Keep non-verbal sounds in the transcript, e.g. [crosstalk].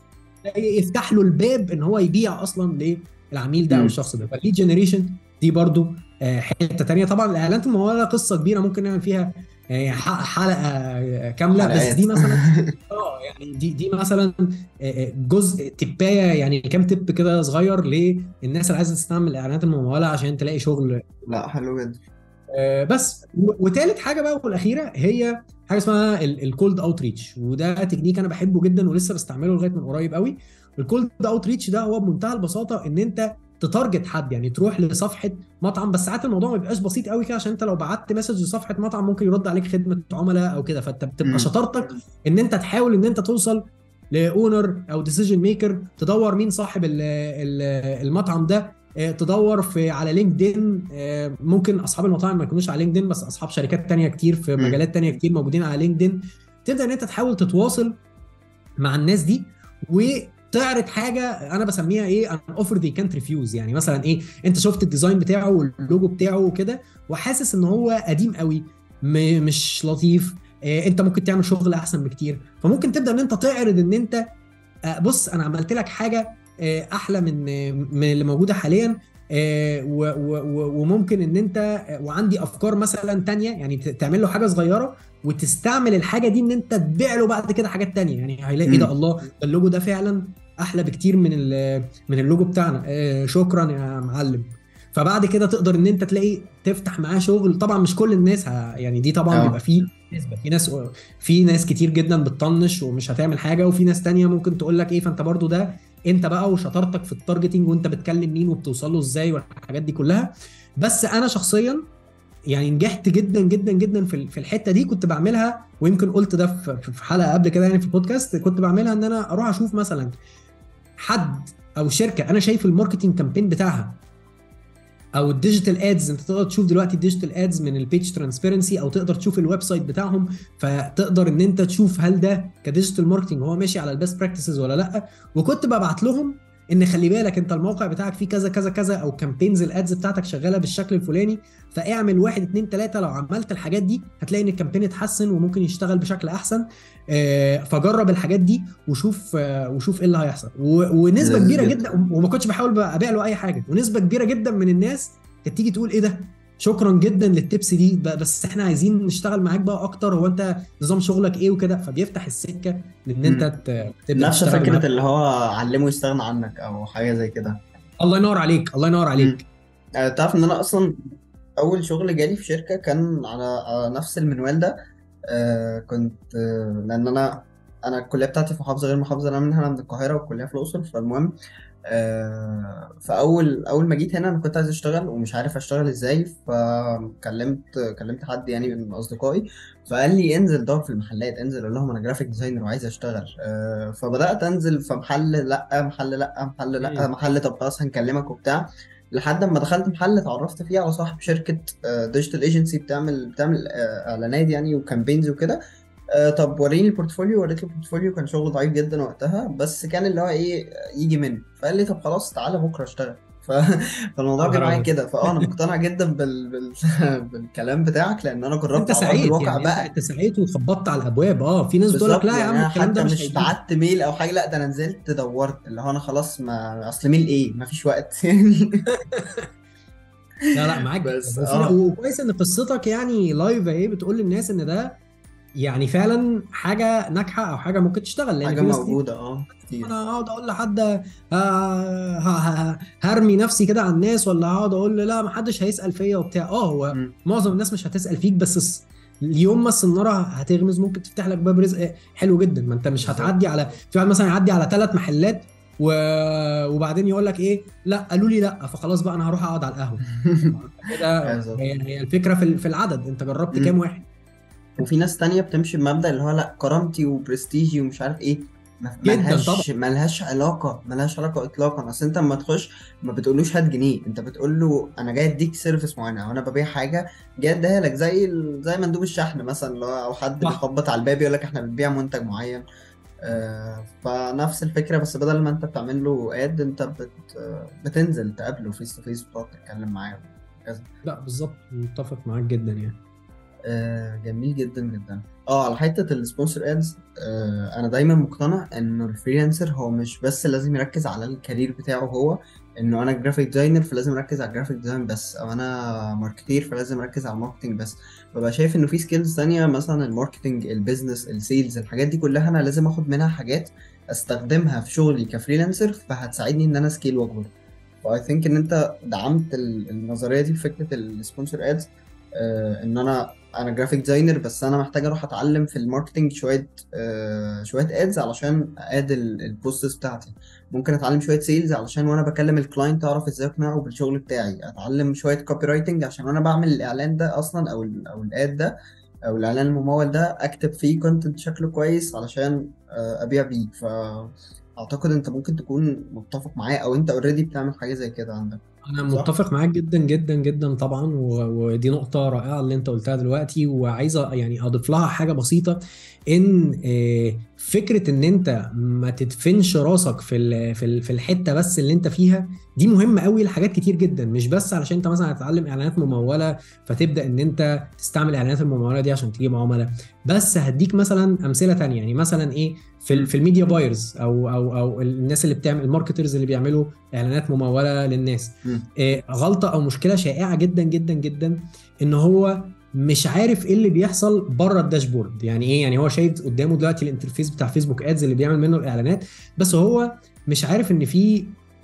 يفتح له الباب إن هو يبيع أصلا للعميل ده أو. الشخص ده. فالليد جنريشن دي برضو آه، حتة تانية. طبعا الاعلانات المموله قصة كبيرة ممكن نعمل فيها آه، ح- حلقة آه، كاملة بس. دي مثلا [laughs] آه يعني دي دي مثلا جزء تباية يعني كام تب كده صغير للناس اللي عايزة تستعمل الإعلانات الممولة عشان تلاقي شغل. لا حلو جدا. بس وتالت حاجة بقى والأخيرة هي حاجة اسمها الكولد اوت ريتش وده تكنيك أنا بحبه جدا ولسه بستعمله لغاية من قريب قوي. الكولد اوت ريتش ده هو بمنتهى البساطة إن أنت تتارجت حد يعني تروح لصفحة مطعم بس ساعات الموضوع ما بيبقاش بسيط قوي كده عشان انت لو بعت مسج لصفحة مطعم ممكن يرد عليك خدمة عملاء أو كده فأنت. بتبقى شطارتك إن أنت تحاول إن أنت توصل لاونر أو ديسيجن ميكر تدور مين صاحب ال ال المطعم ده آه، تدور في على لينكدين آه، ممكن أصحاب المطاعم ما يكونوش على لينكدين بس أصحاب شركات تانية كتير في. مجالات تانية كتير موجودين على لينكدين تبدأ إن أنت تحاول تتواصل مع الناس دي وتعرض حاجة أنا بسميها إيه ان اوفر ذي كانت ريفيوز يعني مثلا إيه أنت شفت الديزاين بتاعه واللوجو بتاعه وكده وحاسس إن هو قديم قوي مش لطيف آه، أنت ممكن تعمل شغل أحسن بكتير. فممكن تبدأ إن أنت تعرض إن أنت آه، بص أنا عملت لك حاجة آه، أحلى من من اللي موجودة حاليا آه، وممكن إن أنت وعندي أفكار مثلا تانية يعني تعمل له حاجة صغيرة وتستعمل الحاجة دي إن أنت تبيع له بعد كده حاجات تانية. يعني هيلاقي إيه ده. الله ده اللوجو ده فعلا أحلى بكتير من من اللوجو بتاعنا. آه، شكرا يا معلم. فبعد كده تقدر إن أنت تلاقي تفتح معاه شغل. طبعا مش كل الناس ه... يعني دي طبعا آه. بيبقى فيه نسبة. في ناس في ناس كتير جدا بتطنش ومش هتعمل حاجة وفي ناس تانية ممكن تقول لك إيه فأنت برضو ده أنت بقى وشطارتك في التارجتنج وأنت بتكلم مين وبتوصل له إزاي والحاجات دي كلها. بس أنا شخصيا يعني نجحت جدا جدا جدا في ال- في الحتة دي. كنت بعملها ويمكن قلت ده في حلقة قبل كده يعني في البودكاست كنت بعملها إن أنا أروح أشوف مثلا حد أو شركة أنا شايف الماركتنج كامبين بتاعها أو الديجيتال آدز. أنت تقدر تشوف دلوقتي الديجيتال ادز من البيج ترانسبيرنسي أو تقدر تشوف الويب سايت بتاعهم. فتقدر إن أنت تشوف هل ده كديجيتال ماركتنج هو ماشي على البيست براكتسز ولا لأ. وكنت ببعت لهم إن خلي بالك أنت الموقع بتاعك فيه كذا كذا كذا أو كامبينز الادز بتاعتك شغالة بالشكل الفلاني. فاعمل واحد اتنين تلاتة. لو عملت الحاجات دي هتلاقي إن الكامبين اتحسن وممكن يشتغل بشكل أحسن. فجرب الحاجات دي وشوف آه، وشوف إيه اللي هيحصل. ونسبة كبيرة جدا. وما كنتش بحاول أبيع له أي حاجة. ونسبة كبيرة جدا من الناس كانت تيجي تقول إيه ده؟ شكرا جدا للتبس دي بس إحنا عايزين نشتغل معاك بقى أكتر. هو أنت نظام شغلك إيه وكده؟ فبيفتح السكة لأن أنت تبدأ نفس. فكرة اللي هو علمه يستغنى عنك أو حاجة زي كده. الله ينور عليك الله ينور عليك. آه، تعرف إن أنا أصلا أول شغل جالي في شركة كان على نفس المنوال ده. آه كنت آه لأن أنا أنا الكلية بتاعتي في محافظة غير اللي أنا منها أنا من القاهرة والكلية في الأقصر فالمهم آه فأول أول ما جيت هنا أنا كنت عايز أشتغل ومش عارف أشتغل إزاي فكلمت كلمت حد يعني من أصدقائي فقال لي انزل دور في المحلات انزل قول لهم أنا جرافيك ديزاينر وعايز أشتغل آه فبدأت أنزل في محل لأ محل لأ محل لأ مم. محل طب خلاص هنكلمك وبتاع لحد ما دخلت محل اتعرفت فيه على صاحب شركة ديجيتال ايجنسي بتعمل بتعمل آه، إعلانات يعني وكامبينز وكده. آه، طب وريني البورتفوليو وريت له البورتفوليو كان شغل ضعيف جدا وقتها بس كان اللي هو إيه يجي منه. فقال لي طب خلاص تعالى بكرة اشتغل. ف... [laughs] فالموضوع جه معايا. كده. فأه أنا [laughs] مقتنع جدا بال... بال... [laughs] بالكلام بتاعك لأن أنا جربت أنت سعيت الواقع يعني بقى. أنت, سعيت وخبطت على الأبواب. أه في ناس بتقول لك لا يا يعني عم أنا الكلام ده مش بعت ميل أو حاجة لأ ده أنا نزلت دورت. اللي هو أنا خلاص ما أصل ميل إيه؟ مفيش وقت يعني. لا لا معاك بس، آه. وكويس إن قصتك يعني لايف اهي بتقول للناس إن ده يعني فعلا حاجة ناجحة أو حاجة ممكن تشتغل لأن حاجة موجودة آه كتير أنا هقعد أقول لحد آه، هرمي نفسي كده على الناس ولا هقعد أقول له لا ما حدش هيسأل فيا وبتاع آه هو. معظم الناس مش هتسأل فيك بس اليوم ما السناره هتغمز ممكن تفتح لك باب رزق حلو جدا ما أنت مش. هتعدي على في واحد مثلا يعدي على ثلاث محلات و... وبعدين يقول لك إيه لا قالوا لي لا فخلاص بقى أنا هروح أقعد على القهوة [laughs] كده. هي الفكرة في ال- في العدد أنت جربت. كام واحد وفي ناس تانية بتمشي بمبدأ اللي هو لا كرامتي وبرستيجي ومش عارف إيه. ملهاش ملهاش علاقة ملهاش علاقة إطلاقا. أصل أنت لما تخش ما بتقولوش هات جنيه. أنت بتقول له أنا جاي أديك سيرفيس معينة. أو أنا ببيع حاجة جاي أديها لك. زي زي مندوب الشحن مثلا أو حد. بيخبط على الباب يقول لك إحنا بنبيع منتج معين. آه فنفس الفكرة. بس بدل ما أنت بتعمل له اد أنت بت بتنزل تقابله فيس تو فيس وتقعد تتكلم معاه. لا بالظبط. متفق معاك جدا يعني. آه، جميل جدا جدا. آه على حتة السبونسر ادز آه أنا دايما مقتنع إنه الفريلانسر هو مش بس لازم يركز على الكارير بتاعه هو إنه أنا جرافيك ديزاينر فلازم أركز على الجرافيك ديزاين بس أو أنا ماركتير فلازم أركز على الماركتنج بس. ببقى شايف إنه في سكيلز تانية مثلا الماركتنج البيزنس السيلز الحاجات دي كلها أنا لازم آخد منها حاجات أستخدمها في شغلي كفريلانسر فهتساعدني إن أنا سكيل وأكبر. فاي ثينك إن أنت دعمت ال- النظرية دي بفكرة السبونسر ادز إن أنا أنا جرافيك ديزاينر بس أنا محتاج أروح أتعلم في الماركتنج شوية آه شوية ادز علشان اد البوستس بتاعتي. ممكن أتعلم شوية سيلز علشان وأنا بكلم الكلاينت أعرف إزاي أقنعه بالشغل بتاعي. أتعلم شوية كوبي رايتنج عشان وأنا بعمل الإعلان ده أصلا أو ال أو الاد ده أو الإعلان الممول ده أكتب فيه كونتنت شكله كويس علشان آه أبيع بيه. فأعتقد أنت ممكن تكون متفق معايا أو أنت اوريدي بتعمل حاجة زي كده عندك. أنا؟ متفق معاك جدا جدا جدا طبعا ودي نقطة رائعة اللي أنت قلتها دلوقتي وعايز أ- يعني أضيف لها حاجة بسيطة إن آه، فكرة إن أنت ما تدفنش راسك في في ال- في الحتة بس اللي أنت فيها دي مهمة قوي لحاجات كتير جدا مش بس علشان أنت مثلا هتتعلم إعلانات ممولة فتبدأ إن أنت تستعمل الاعلانات الممولة دي عشان تجيب عملاء بس هديك مثلا أمثلة تانية يعني مثلا إيه في في الميديا بايرز أو أو أو الناس اللي بتعمل الماركترز اللي بيعملوا إعلانات ممولة للناس مم. آه، غلطة أو مشكلة شائعة جدا جدا جدا إن هو مش عارف إيه اللي بيحصل بره الداشبورد. يعني إيه؟ يعني هو شايف قدامه دلوقتي الانترفيس بتاع فيسبوك أدز اللي بيعمل منه الإعلانات بس هو مش عارف إن في